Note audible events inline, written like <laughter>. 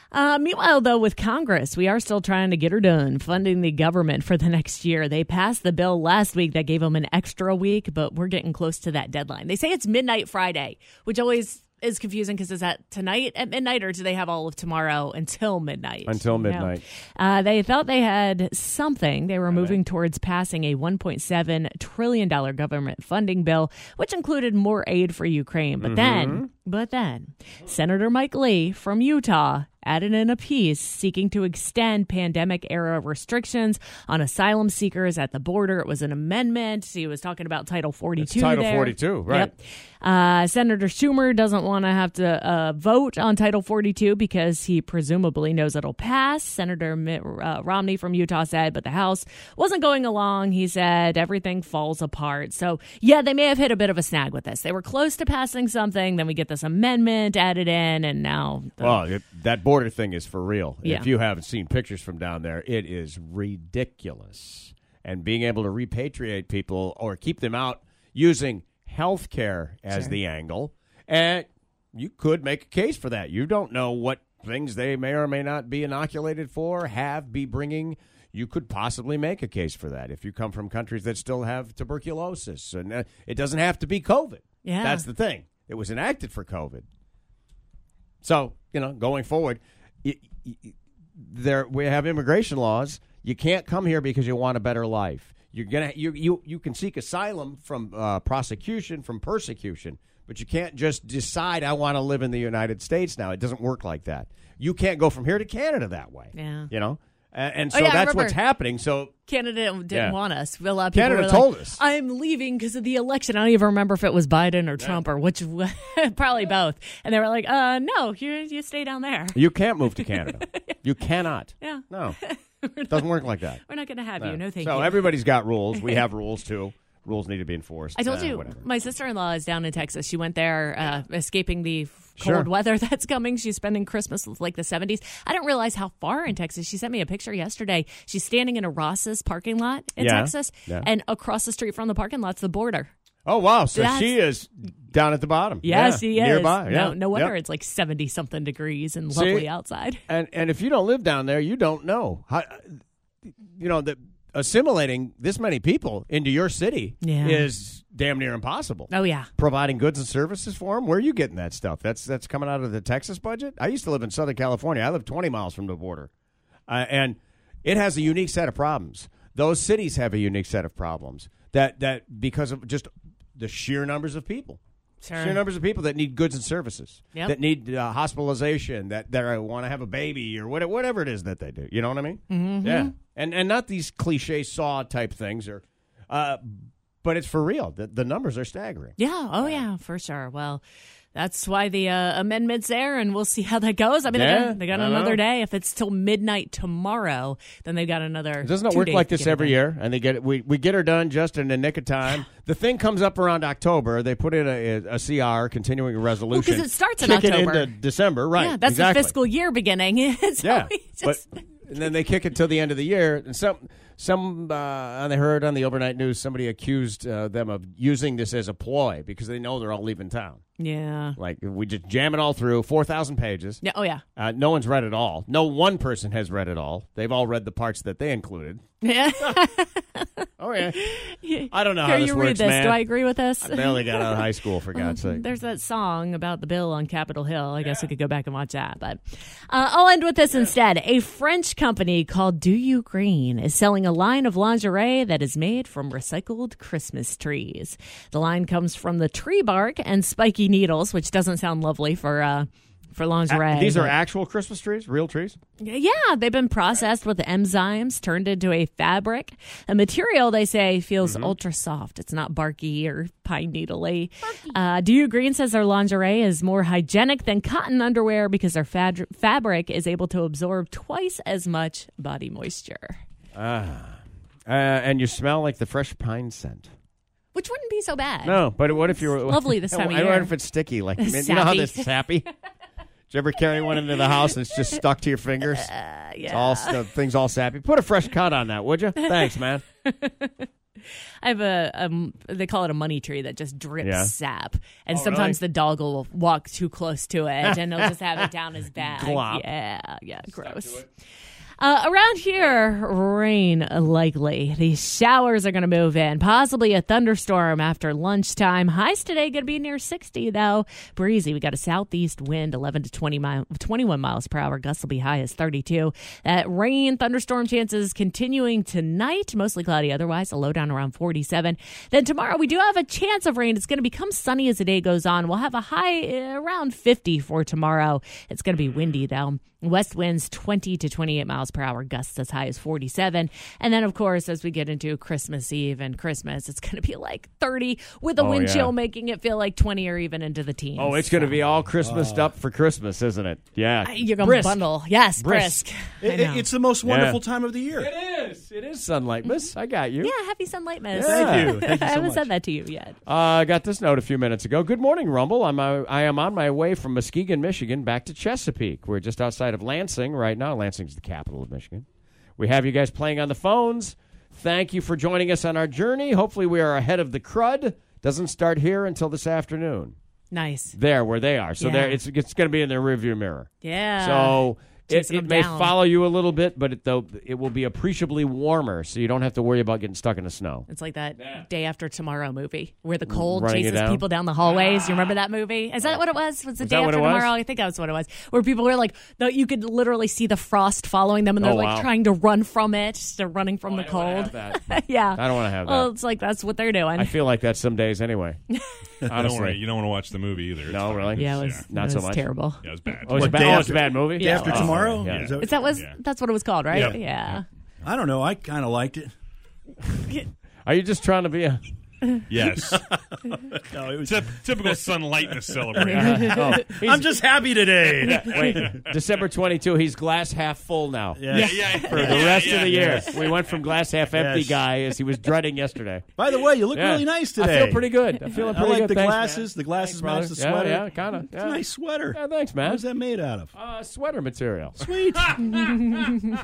Uh, meanwhile, though, with Congress, we are still trying to get her done funding the government for the <laughs> next year. They passed the bill last week that gave them an extra week, but we're getting close to that deadline. They say it's midnight Friday, which always is confusing because is that tonight at midnight or do they have all of tomorrow until midnight? Until You know? midnight. Uh, they felt they had something. They were moving towards passing a $1.7 trillion government funding bill, which included more aid for Ukraine. But then, but then, Senator Mike Lee from Utah added in a piece seeking to extend pandemic era restrictions on asylum seekers at the border. It was an amendment. He was talking about Title 42. Title there. 42, right. Yep. Uh, Senator Schumer doesn't want to have to uh, vote on Title 42 because he presumably knows it'll pass. Senator Mitt uh, Romney from Utah said, but the House wasn't going along. He said everything falls apart. So, yeah, they may have hit a bit of a snag with this. They were close to passing something, then we get this amendment added in, and now. the- Well, it, that border thing is for real. Yeah. If you haven't seen pictures from down there, it is ridiculous. And being able to repatriate people or keep them out using health care as the angle, and you could make a case for that. You don't know what things they may or may not be inoculated for, have, be bringing. You could possibly make a case for that if you come from countries that still have tuberculosis, and uh, it doesn't have to be COVID. Yeah. that's the thing. It was enacted for COVID. So you know, going forward, y y y- there we have immigration laws. You can't come here because you want a better life. You're gonna you you you can seek asylum from uh, prosecution from persecution, but you can't just decide I want to live in the United States now. It doesn't work like that. You can't go from here to Canada that way. Yeah. you know, and, and Oh, so yeah, I that's what's remember. happening. So Canada didn't Yeah. want us. A lot of people Canada were told like, us. I'm leaving because of the election. I don't even remember if it was Biden or Trump or which, <laughs> probably both. And they were like, uh, no, you, you stay down there. you can't move to Canada. <laughs> you cannot. Yeah. no, it doesn't work like that. <laughs> We're not going to have you. No, thank so you. everybody's got rules. <laughs> We have rules too. Rules need to be enforced. I told Uh, you, whatever. my sister in law is down in Texas. She went there uh, escaping the f- Sure. cold weather <laughs> that's coming. She's spending Christmas with like the 70s. I didn't realize how far in Texas. She sent me a picture yesterday. She's standing in a Ross's parking lot in Yeah. Texas, Yeah. and across the street from the parking lot's the border. Oh wow! So That's- she is down at the bottom. Yeah, she is. nearby. No, yeah. no wonder Yep. it's like 70 something degrees and See? lovely outside. And and if you don't live down there, you don't know. How, you know that assimilating this many people into your city Yeah. is damn near impossible. Oh, yeah. Providing goods and services for them. Where are you getting that stuff? That's that's coming out of the Texas budget. I used to live in Southern California. I live 20 miles from the border, uh, and it has a unique set of problems. Those cities have a unique set of problems that that because of just the sheer numbers of people. Sure. Sheer numbers of people that need goods and services, Yep. that need uh, hospitalization, that that want to have a baby or what, whatever it is that they do. You know what I mean? Mm-hmm. Yeah, and and not these cliche saw type things, or uh, but it's for real. The, the numbers are staggering. Yeah. Oh, yeah, for sure. Well, that's why the uh, amendment's there, and we'll see how that goes. I mean, Yeah, they got, they got I another know. day. If it's till midnight tomorrow, then they've got another. Doesn't it two work days like to this get it every done. year? And they get it, we we get her done just in the nick of time. <sighs> The thing comes up around October. They put in a, a CR, continuing resolution, it starts in kick it October. into December, right? Yeah, that's exactly. the fiscal year beginning. <laughs> so Yeah, we <laughs> just- but and then they kick it till the end of the year. And some some uh, and I heard on the overnight news somebody accused uh, them of using this as a ploy because they know they're all leaving town. yeah. Like we just jam it all through four thousand pages. Yeah. Oh, yeah. <laughs> Uh, no one's read it all. No one person has read it all. They've all read the parts that they included. Yeah. Oh yeah, <laughs> I don't know Here, how this you works, read this. Oh, man. Do I agree with this? I barely got out of high school <laughs> for God's sake. There's that song about the bill on Capitol Hill. I guess we could go back and watch that. But uh, I'll end with this instead. A French company called Do You Green is selling a line of lingerie that is made from recycled Christmas trees. The line comes from the tree bark and spiky needles, which doesn't sound lovely for. Uh, for lingerie. These are but- actual Christmas trees, real trees. yeah, they've been processed with enzymes, turned into a fabric. A material they say feels ultra soft. It's not barky or pine needly. Uh, Do Green says their lingerie is more hygienic than cotton underwear because their fad- fabric is able to absorb twice as much body moisture, Uh, and you smell like the fresh pine scent. which wouldn't be so bad. No, but what if you're lovely this time of <laughs> I don't year. know if it's sticky. Like you <laughs> know how Sappy. this sappy. Did you ever carry one into the house and it's just stuck to your fingers? Uh, <laughs> It's all the things all sappy. Put a fresh cut on that, would you? Thanks, man. I have a um, they call it a money tree that just drips Yeah. sap, and sometimes the dog will walk too close to it, and he'll just have it down his back. Glop. Yeah, yeah, gross. Uh, around here, rain likely. These showers are going to move in, possibly a thunderstorm after lunchtime. Highs today going to be near 60, though. Breezy. We got a southeast wind, 11 to 20 mile, 21 miles per hour. Gusts will be high as 32. That rain, thunderstorm chances continuing tonight. Mostly cloudy otherwise, a low down around 47. Then tomorrow, we do have a chance of rain. It's going to become sunny as the day goes on. We'll have a high uh, around 50 for tomorrow. It's going to be windy, though. West winds 20 to 28 miles per hour, gusts as high as 47. And then, of course, as we get into Christmas Eve and Christmas, it's going to be like 30 with a Oh, wind yeah. chill making it feel like 20 or even into the teens. Oh, it's going to be all Christmased up for Christmas, isn't it? Yeah. You're going to Brisk. bundle. Yes, Brisk. brisk. I It- know. it- it's the most wonderful Yeah. time of the year. It is. It is sunlight, miss. I got you. yeah, happy sunlight, miss. Thank <laughs> you. Thank you so I haven't much. said that to you yet. Uh, I got this note a few minutes ago. Good morning, Rumble. I'm uh, I am on my way from Muskegon, Michigan, back to Chesapeake. We're just outside of Lansing right now. Lansing's the capital of Michigan. We have you guys playing on the phones. Thank you for joining us on our journey. Hopefully, we are ahead of the crud. Doesn't start here until this afternoon. Nice. There, where they are. So Yeah. there, it's it's going to be in their rearview mirror. Yeah. So it, chasing it them may down. follow you a little bit, but it, though it will be appreciably warmer, so you don't have to worry about getting stuck in the snow. It's like that day after tomorrow movie where the cold Running it chases down? people down the hallways. You Ah. remember that movie? Is that what it was? Was the Was day that what after it was? tomorrow? I think that's what it was. Where people were like, no, you could literally see the frost following them, and they're Oh, like wow. trying to run from it. They're running from Oh, the cold. <laughs> yeah, I don't wanna have Well, that. it's like that's what they're doing. I feel like that some days <laughs> anyway. Honestly. Don't worry, you don't want to watch the movie either. It's No, fine. really? yeah, it was Not it was so much. Terrible. Yeah, it's bad. Oh, it's, a What, bad, day oh, it's a after- bad movie. day After Oh, tomorrow? yeah. Is that- Is that was Yeah. that's what it was called, right? Yep. Yeah. I don't know. I kind of liked it. Are you just trying to be a? yes. No, it was. <laughs> Typ- typical sunlightness celebration. Oh, I'm just happy today. wait. December twenty two. He's glass half full now. Yeah. yeah, <laughs> For the rest yeah, of the yeah. year, we went from glass half empty Yes. guy as he was dreading yesterday. By the way, you look Yeah. <laughs> really nice I today. feel pretty good. I'm feeling I pretty like good. the Thanks, glasses. The glasses man. match the sweater. Yeah, yeah, kind of. It's a nice sweater. Yeah, thanks, man. What is that made out of? <laughs> Uh, sweater material. Sweet.